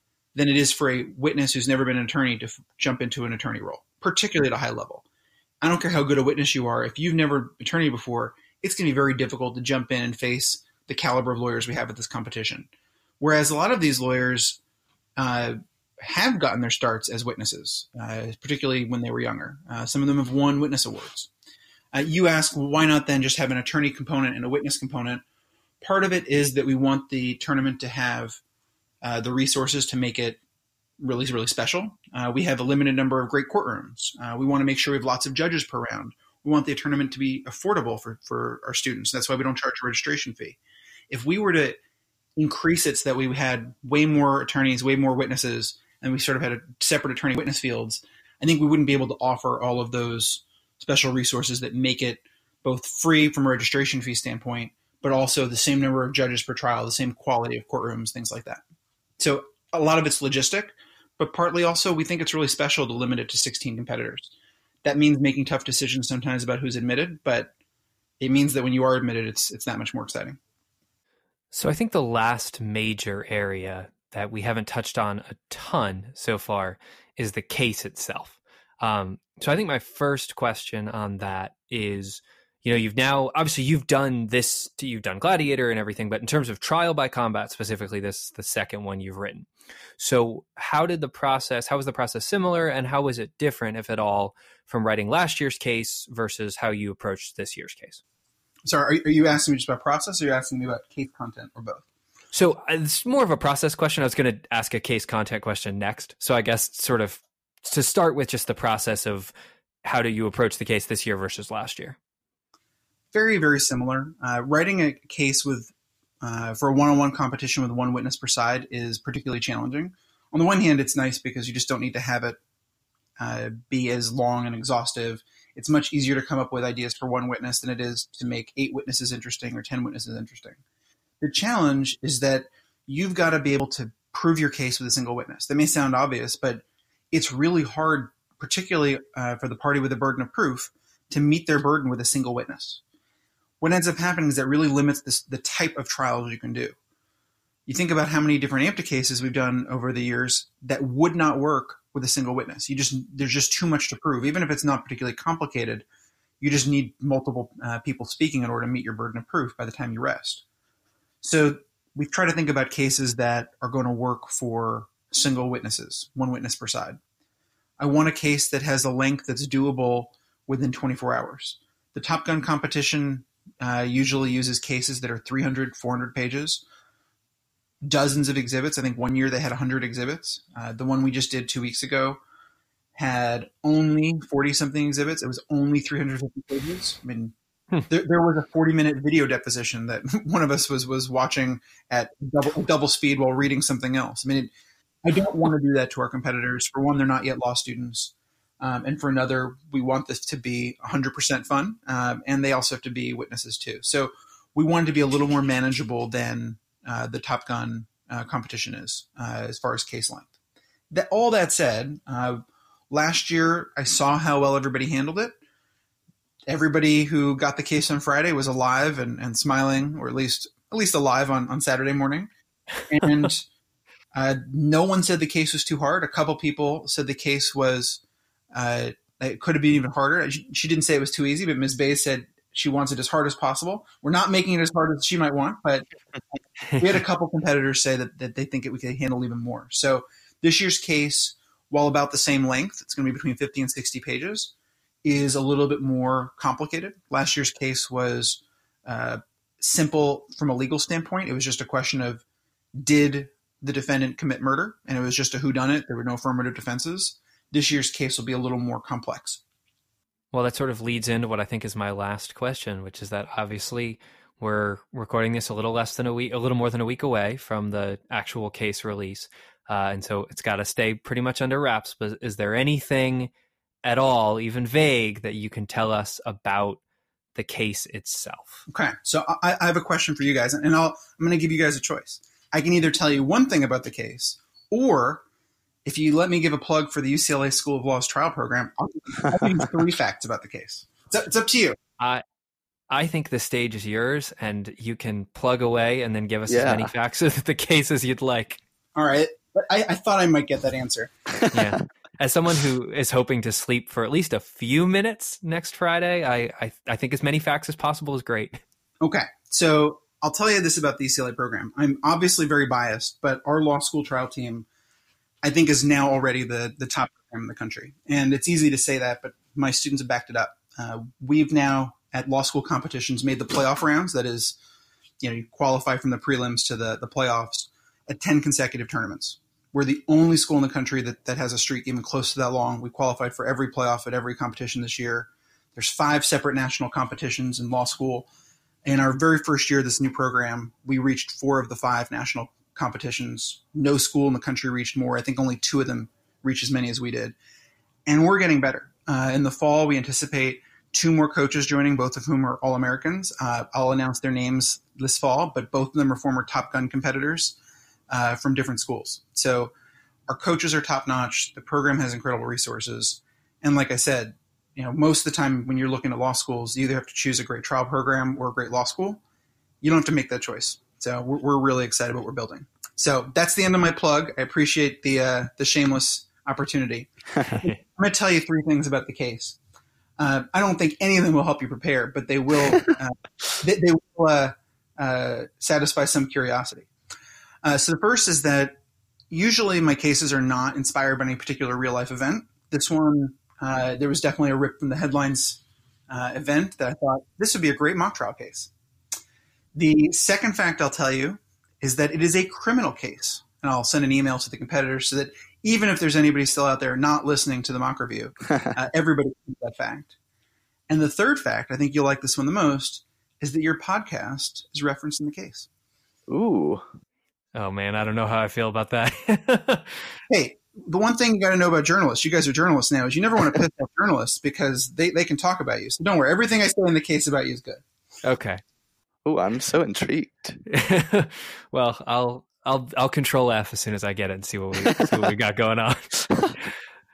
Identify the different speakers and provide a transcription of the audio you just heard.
Speaker 1: than it is for a witness who's never been an attorney to f- jump into an attorney role, particularly at a high level. I don't care how good a witness you are, if you've never been an attorney before, it's going to be very difficult to jump in and face the caliber of lawyers we have at this competition. Whereas a lot of these lawyers uh, have gotten their starts as witnesses, uh, particularly when they were younger. Uh, some of them have won witness awards. Uh, you ask, well, why not then just have an attorney component and a witness component? Part of it is that we want the tournament to have uh, the resources to make it really, really special. Uh, we have a limited number of great courtrooms. Uh, we want to make sure we have lots of judges per round. We want the tournament to be affordable for, for our students. That's why we don't charge a registration fee. If we were to increase it so that we had way more attorneys, way more witnesses, and we sort of had a separate attorney witness fields, I think we wouldn't be able to offer all of those special resources that make it both free from a registration fee standpoint, but also the same number of judges per trial, the same quality of courtrooms, things like that. So a lot of it's logistic, but partly also we think it's really special to limit it to 16 competitors. That means making tough decisions sometimes about who's admitted, but it means that when you are admitted, it's it's that much more exciting.
Speaker 2: So I think the last major area that we haven't touched on a ton so far is the case itself. Um, so I think my first question on that is you know you've now obviously you've done this you've done gladiator and everything but in terms of trial by combat specifically this is the second one you've written. So how did the process how was the process similar and how was it different if at all from writing last year's case versus how you approached this year's case?
Speaker 1: Sorry are, you asking me just about process or are you asking me about case content or both?
Speaker 2: So uh, it's more of a process question. I was going to ask a case content question next. So i guess sort of to start with just the process of how do you approach the case this year versus last year
Speaker 1: very very similar. Uh, writing a case with uh, for a one-on-one competition with one witness per side is particularly challenging. On the one hand, it's nice because you just don't need to have it uh, be as long and exhaustive. It's much easier to come up with ideas for one witness than it is to make eight witnesses interesting or ten witnesses interesting. The challenge is that you've got to be able to prove your case with a single witness. That may sound obvious, but it's really hard, particularly uh, for the party with the burden of proof, to meet their burden with a single witness what ends up happening is that really limits this, the type of trials you can do. You think about how many different AMTA cases we've done over the years that would not work with a single witness. You just there's just too much to prove, even if it's not particularly complicated. You just need multiple uh, people speaking in order to meet your burden of proof by the time you rest. So we try to think about cases that are going to work for single witnesses, one witness per side. I want a case that has a length that's doable within 24 hours. The Top Gun competition uh, usually uses cases that are 300, 400 pages, dozens of exhibits. I think one year they had 100 exhibits. Uh, the one we just did two weeks ago had only 40 something exhibits. It was only 350 pages. I mean, hmm. there, there, was a 40 minute video deposition that one of us was was watching at double, double speed while reading something else. I mean, it, I don't want to do that to our competitors. For one, they're not yet law students. Um, and for another, we want this to be 100% fun, um, and they also have to be witnesses too. So we wanted to be a little more manageable than uh, the Top Gun uh, competition is uh, as far as case length. That, all that said, uh, last year I saw how well everybody handled it. Everybody who got the case on Friday was alive and, and smiling, or at least at least alive on, on Saturday morning. And uh, no one said the case was too hard. A couple people said the case was uh, it could have been even harder. She, she, didn't say it was too easy, but Ms. Bays said she wants it as hard as possible. We're not making it as hard as she might want, but we had a couple competitors say that, that they think it, we could handle even more. So this year's case, while about the same length, it's going to be between 50 and 60 pages, is a little bit more complicated. Last year's case was uh, simple from a legal standpoint. It was just a question of did the defendant commit murder, and it was just a whodunit. There were no affirmative defenses this year's case will be a little more complex.
Speaker 2: Well, that sort of leads into what I think is my last question, which is that obviously we're recording this a little less than a week, a little more than a week away from the actual case release. Uh, and so it's got to stay pretty much under wraps. But is there anything at all, even vague, that you can tell us about the case itself?
Speaker 1: Okay. So I, I have a question for you guys, and I'll, I'm going to give you guys a choice. I can either tell you one thing about the case, or if you let me give a plug for the UCLA School of Law's trial program, I'll, I'll give you three facts about the case. It's up, it's up to you.
Speaker 2: I I think the stage is yours, and you can plug away and then give us
Speaker 3: Yeah.
Speaker 2: as many facts of the case as you'd like.
Speaker 1: All right. But I, I thought I might get that answer.
Speaker 2: Yeah. As someone who is hoping to sleep for at least a few minutes next Friday, I, I I think as many facts as possible is great.
Speaker 1: Okay. So I'll tell you this about the UCLA program. I'm obviously very biased, but our law school trial team, I think, is now already the, the top program in the country. And it's easy to say that, but my students have backed it up. Uh, we've now, at law school competitions, made the playoff rounds. That is, you know, you qualify from the prelims to the, the playoffs at 10 consecutive tournaments. We're the only school in the country that, that has a streak even close to that long. We qualified for every playoff at every competition this year. There's five separate national competitions in law school. In our very first year of this new program, we reached four of the five national competitions. No school in the country reached more. I think only two of them reached as many as we did. And we're getting better. Uh, in the fall, we anticipate two more coaches joining, both of whom are All Americans. Uh, I'll announce their names this fall, but both of them are former Top Gun competitors uh, from different schools. So our coaches are top notch. The program has incredible resources. And like I said, you know, most of the time when you're looking at law schools, you either have to choose a great trial program or a great law school. You don't have to make that choice. So we're, we're really excited what we're building. So that's the end of my plug. I appreciate the uh, the shameless opportunity. I'm going to tell you three things about the case. Uh, I don't think any of them will help you prepare, but they will. Uh, they, they will uh, uh, satisfy some curiosity. Uh, so the first is that usually my cases are not inspired by any particular real life event. This one, uh, there was definitely a rip from the headlines uh, event that I thought this would be a great mock trial case. The second fact I'll tell you is that it is a criminal case, and I'll send an email to the competitors so that even if there's anybody still out there not listening to the mock review, uh, everybody knows that fact. And the third fact, I think you'll like this one the most, is that your podcast is referenced in the case.
Speaker 3: Ooh.
Speaker 2: Oh man, I don't know how I feel about that.
Speaker 1: Hey, the one thing you got to know about journalists, you guys are journalists now, is you never want to piss off journalists because they, they can talk about you. So don't worry, everything I say in the case about you is good.
Speaker 2: okay.
Speaker 3: Ooh, I'm so intrigued.
Speaker 2: well, I'll I'll I'll control F as soon as I get it and see what we see what we got going on.